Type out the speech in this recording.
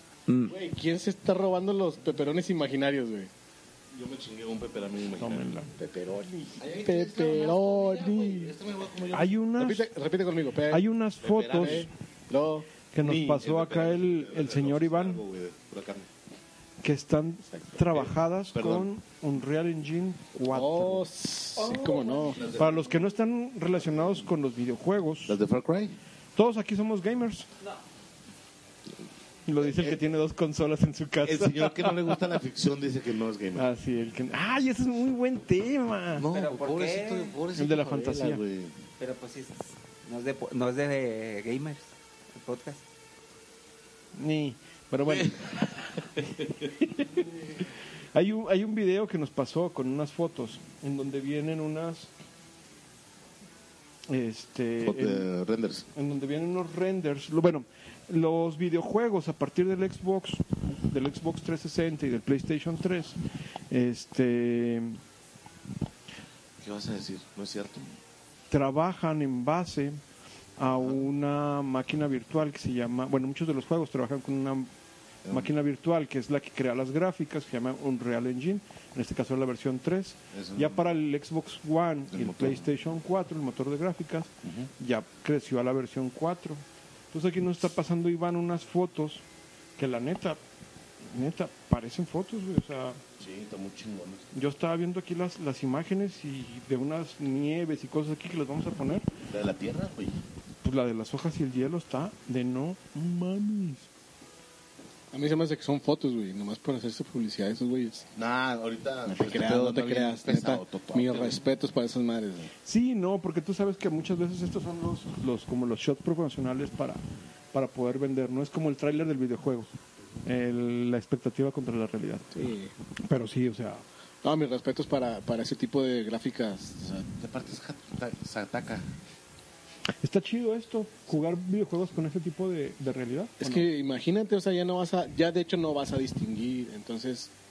Mm. Güey, ¿quién se está robando los peperones imaginarios, güey? Mm. Yo me chingué un peperami imaginario. Tómenla. Peperoni. Peperoni. Peperoni. Este me lo voy a comer yo. Hay unas, Repite, repite conmigo, pe- hay unas fotos pe- lo- que nos ni. pasó acá el, el señor Iván Algo, güey, de pura carne. que están trabajadas Perdón. con Unreal Engine 4. Oh, sí, cómo no. Para los que no están relacionados con los videojuegos, ¿Las de Far Cry? todos aquí somos gamers. Lo dice el que tiene dos consolas en su casa. El señor que no le gusta la ficción dice que no es gamer. Ah, sí, el que... ¡Ay, ese es muy buen tema! no, ¿pero por pobrecito, qué? pobrecito El de la Favela, fantasía. güey. Pero pues sí, no es de, po- no es de eh, gamers, el podcast. Ni. Pero bueno. hay, un, hay un video que nos pasó con unas fotos en donde vienen unas. Este. Pot- en- eh, renders. en donde vienen unos renders. Lo- Bueno, los videojuegos a partir del Xbox, del Xbox 360 y del PlayStation 3, este, ¿Qué vas a decir? ¿No es cierto? trabajan en base a una máquina virtual que se llama, bueno, muchos de los juegos trabajan con una máquina virtual que es la que crea las gráficas, que se llama Unreal Engine, en este caso es la versión 3. Es Ya un- para el Xbox One y el el motor. PlayStation 4, el motor de gráficas, ya creció a la versión 4. Entonces aquí nos está pasando Iván unas fotos que la neta, neta, parecen fotos, güey, o sea... Sí, está muy chingón. Yo estaba viendo aquí las, las imágenes y de unas nieves y cosas aquí que les vamos a poner. ¿La de la tierra, güey? Pues la de las hojas y el hielo está de no mames. A mí se me hace que son fotos, güey, nomás por hacerse publicidad esos güeyes. Nah, ahorita. pues, No te creas, no te creas. neta, mis respetos para esas madres, güey. Sí, no, porque tú sabes que muchas veces estos son los, los como los shots promocionales para, para poder vender. No es como el tráiler del videojuego. El- la expectativa contra la realidad. Sí. Pero sí, o sea, No, mis respetos para, para ese tipo de gráficas. De parte se ataca. está chido esto, jugar videojuegos con ese tipo de, de realidad. Es ¿o no? que imagínate, o sea, ya no vas a, ya de hecho no vas a distinguir entonces